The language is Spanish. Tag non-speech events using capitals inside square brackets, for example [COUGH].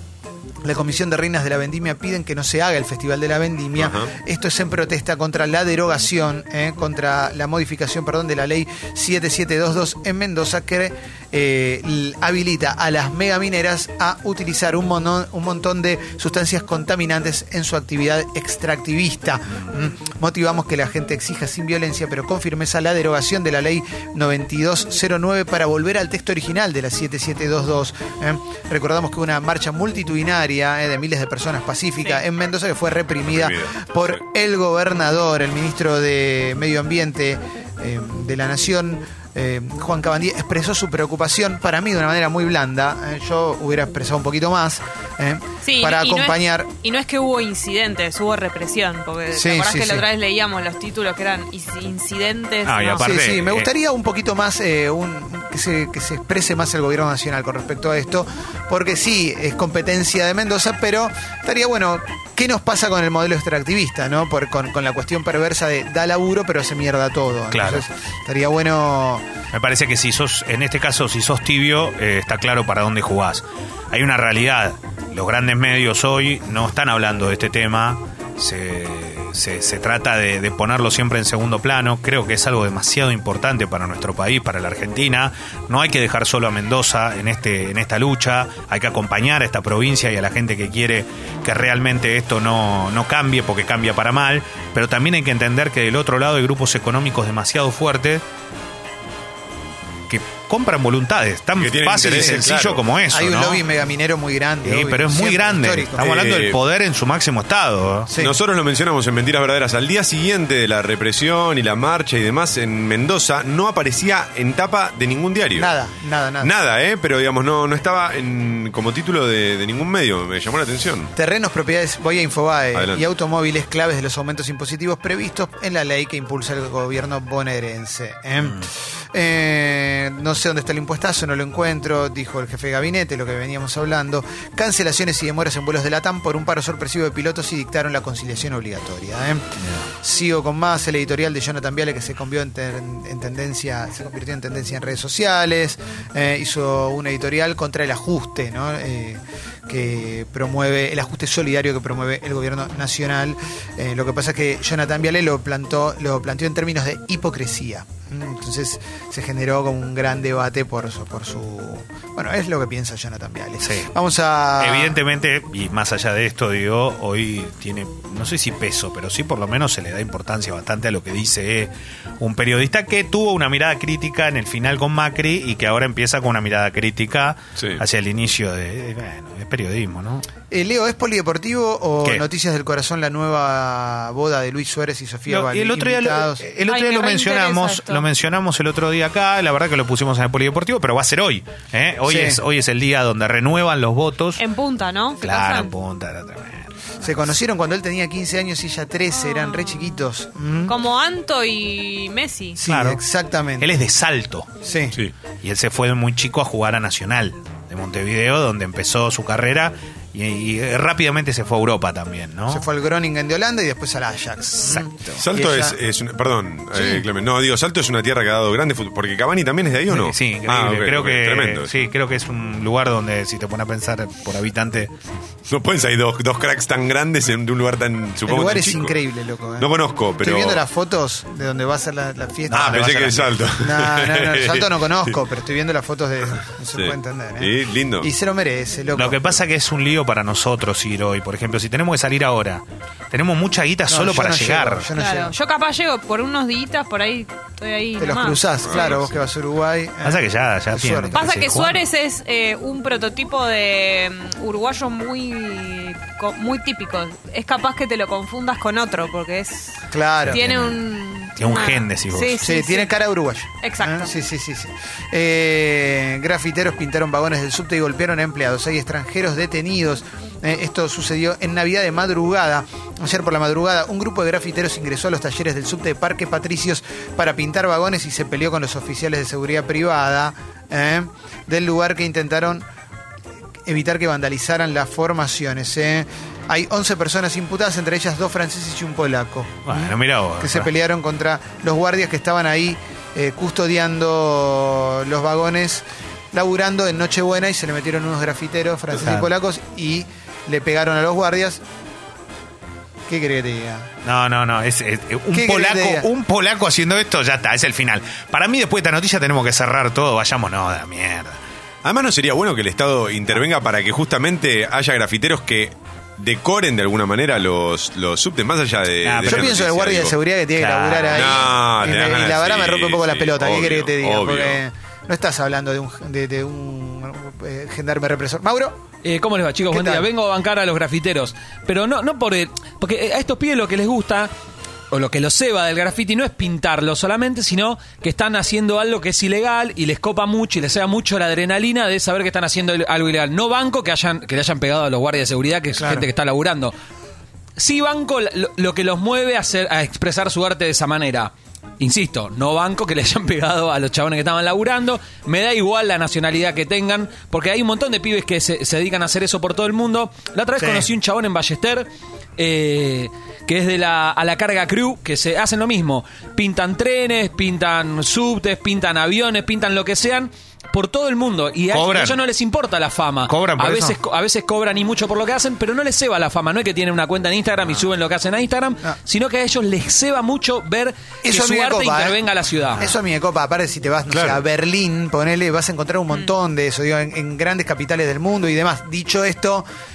La Comisión de Reinas de la Vendimia piden que no se haga el Festival de la Vendimia. Esto es en protesta contra la derogación, eh, contra la modificación, perdón, de la ley 7722 en Mendoza que eh, l- habilita a las megamineras a utilizar un, mono- un montón de sustancias contaminantes en su actividad extractivista. Mm. Motivamos que la gente exija sin violencia, pero con firmeza, la derogación de la ley 9209 para volver al texto original de la 7722. eh. Recordamos que hubo una marcha multitudinaria eh, de miles de personas pacífica en Mendoza que fue reprimida por el gobernador, el ministro de Medio Ambiente eh, de la Nación. eh, Juan Cabandí expresó su preocupación para mí de una manera muy blanda. eh, yo hubiera expresado un poquito más eh, Sí, para y no es- acompañar. y no es que hubo incidentes, hubo represión. Porque Sí, ¿te acordás sí, que sí. la otra vez leíamos los títulos que eran is- incidentes? Ah, y No. aparte- sí, sí, me eh, gustaría un poquito más eh, un, que, se, que se exprese más el gobierno nacional con respecto a esto, porque sí, es competencia de Mendoza, pero estaría bueno, ¿qué nos pasa con el modelo extractivista, no? Por- con, con la cuestión perversa de da laburo, pero se mierda todo. Claro. Entonces, estaría bueno. Me parece que si sos, en este caso, si sos tibio, eh, está claro para dónde jugás. Hay una realidad. Los grandes medios hoy no están hablando de este tema. Se, se- se trata de, de ponerlo siempre en segundo plano. Creo que es algo demasiado importante para nuestro país, para la Argentina. No hay que dejar solo a Mendoza en, este, en esta lucha. Hay que acompañar a esta provincia y a la gente que quiere que realmente esto no, no cambie, porque cambia para mal. Pero también hay que entender que del otro lado hay grupos económicos demasiado fuertes que compran voluntades. Tan Que tienen fácil y intereses, sencillo claro. como eso. Hay un ¿no? lobby megaminero muy grande. Sí, obvio, pero es muy siempre grande. histórico. Estamos hablando Eh, del poder en su máximo estado. Nosotros lo mencionamos en Mentiras Verdaderas. Al día siguiente de la represión y la marcha y demás en Mendoza, no aparecía en tapa de ningún diario. Nada, nada, nada. Nada, ¿eh? Pero digamos, no, no estaba en, como título de, de ningún medio. Me llamó la atención. Terrenos, propiedades, voy a Infobae Adelante. y automóviles claves de los aumentos impositivos previstos en la ley que impulsa el gobierno bonaerense. ¿eh? Eh, no sé dónde está el impuestazo, no lo encuentro, dijo el jefe de gabinete, lo que veníamos hablando. Cancelaciones y demoras en vuelos de la TAM por un paro sorpresivo de pilotos y dictaron la conciliación obligatoria. ¿eh? Sigo con más el editorial de Jonathan Viale que se convirtió en, ten- en tendencia, se convirtió en tendencia en redes sociales. eh, hizo un editorial contra el ajuste, ¿no? Eh, que promueve, el ajuste solidario que promueve el gobierno nacional. Eh, lo que pasa es que Jonathan Viale lo plantó, lo planteó en términos de hipocresía. Mm, Entonces se generó como un gran debate por su, por su bueno, es lo que piensa Jonathan Viale. Sí. Vamos a Evidentemente, y más allá de esto, digo, hoy tiene, no sé si peso, pero sí por lo menos se le da importancia bastante a lo que dice un periodista que tuvo una mirada crítica en el final con Macri y que ahora empieza con una mirada crítica hacia el inicio de, bueno, es periodismo, ¿no? Eh, Leo, ¿es polideportivo o ¿Qué? Noticias del Corazón la nueva boda de Luis Suárez y Sofía Lo- Valli? el otro día, lo, eh, Invitados. el otro día lo mencionamos, lo mencionamos el otro día acá, la verdad que lo pusimos en el polideportivo, pero va a ser hoy. ¿eh? Hoy, Sí. es, hoy es el día donde renuevan los votos. En punta, ¿no? Eh, ¿Qué Claro, pasan? punta, la otra vez. Se conocieron cuando él tenía 15 años y ella 13, eran re chiquitos. Mm. Como Anto y Messi. Sí, exactamente. Él es de Salto. Sí. Y él se fue de muy chico a jugar a Nacional de Montevideo, donde empezó su carrera y, y eh, rápidamente se fue a Europa también, ¿no? Se fue al Groningen de Holanda y después al Ajax. ¿Mm? Exacto. Salto es, es una- perdón, eh, Clemen. No, digo, Salto es una tierra que ha dado grande fútbol. Porque Cavani también es de ahí o no? Sí, increíble. Ah, ok, creo ok, que Tremendo. sí, creo que es un lugar donde si te pones a pensar por habitante No pueden salir dos, dos cracks tan grandes en de un lugar tan, El supongo, lugar tan es chico. increíble, loco. ¿eh? No conozco, pero... Estoy viendo las fotos de donde va a ser la, la fiesta. Ah, pensé que el Salto. No, no, [LAUGHS] no, el Salto no conozco, pero estoy viendo las fotos de. No se puede entender, ¿eh? Sí, lindo. Y se lo merece, loco. Lo que pasa que es un lío para nosotros ir hoy. Por ejemplo, si tenemos que salir ahora, tenemos mucha guita No, solo yo para no llegar. llego, yo no Claro, yo capaz llego por unos días, por ahí estoy ahí. Te los nomás. cruzás, claro, Ah, sí. vos que vas a Uruguay. eh. Pasa que ya, ya tiene. Pasa sí, que Juan. Suárez es eh, un prototipo de mm, uruguayo muy, co- muy típico. Es capaz que te lo confundas con otro, porque es Claro. tiene un... Tiene un una- gen, decís vos. Sí, Sí, sí, tiene sí. cara uruguaya. Exacto. Ah, Sí, sí, sí. sí. Eh, grafiteros pintaron vagones del subte y golpearon a empleados. Hay extranjeros detenidos. Eh, esto sucedió en Navidad de madrugada. Ayer por la madrugada, un grupo de grafiteros ingresó a los talleres del subte de Parque Patricios para pintar vagones y se peleó con los oficiales de seguridad privada eh, del lugar que intentaron evitar que vandalizaran las formaciones. eh. Hay 11 personas imputadas, entre ellas dos franceses y un polaco Bueno, mira vos. que se pelearon contra los guardias que estaban ahí eh, custodiando los vagones, laburando en Nochebuena y se le metieron unos grafiteros franceses Claro. y polacos y le pegaron a los guardias. ¿Qué querés que te diga? No, no, no. Es, es- ¿Qué un, querés que te diga? polaco, un polaco haciendo esto, ya está, es el final. Para mí, después de esta noticia, tenemos que cerrar todo. Vayamos, no, da mierda. Además, ¿no sería bueno que el Estado intervenga para que justamente haya grafiteros que decoren de alguna manera los, los subtes, más allá de... Ah, de Yo la pienso del noticia, guardia de digo? seguridad que tiene que laburar ahí. No, y, te me- dan y ganas, la verdad me sí, rompe un poco la sí, pelota. ¿Qué obvio, querés que te diga? obvio. Porque no estás hablando de un, de, de un eh, gendarme represor. Mauro. Eh, ¿Cómo les va, chicos? ¿Qué Buen día. tal? Vengo a bancar a los grafiteros. Pero no, no por. el- Porque a estos pibes lo que les gusta, o lo que los ceba del graffiti, no es pintarlo solamente, sino que están haciendo algo que es ilegal y les copa mucho y les ceba mucho la adrenalina de saber que están haciendo algo ilegal. No banco que, hayan, que le hayan pegado a los guardias de seguridad, que es gente que está laburando. Sí banco lo, lo que los mueve a, hacer, a expresar su arte de esa manera. Insisto, no banco que le hayan [LAUGHS] pegado a los chabones que estaban laburando. Me da igual la nacionalidad que tengan, porque hay un montón de pibes que se, se dedican a hacer eso por todo el mundo. La otra vez Sí. conocí un chabón en Ballester, eh, que es de la, a la carga crew, que se hacen lo mismo. Pintan trenes, pintan subtes, pintan aviones, pintan lo que sean. Por todo el mundo. Y a Cobran. ellos no les importa la fama. Cobran por a eso. veces co- a veces cobran y mucho por lo que hacen, pero no les ceba la fama. No es que tienen una cuenta en Instagram Ah. y suben lo que hacen a Instagram, sino que a ellos les ceba mucho ver Eso a que mí su me arte copa, ¿eh? intervenga a la ciudad. Eso a mí me copa, aparte si te vas no sé, a Berlín, ponele, vas a encontrar Mm. un montón de eso, digo, en, en grandes capitales del mundo y demás. Dicho esto,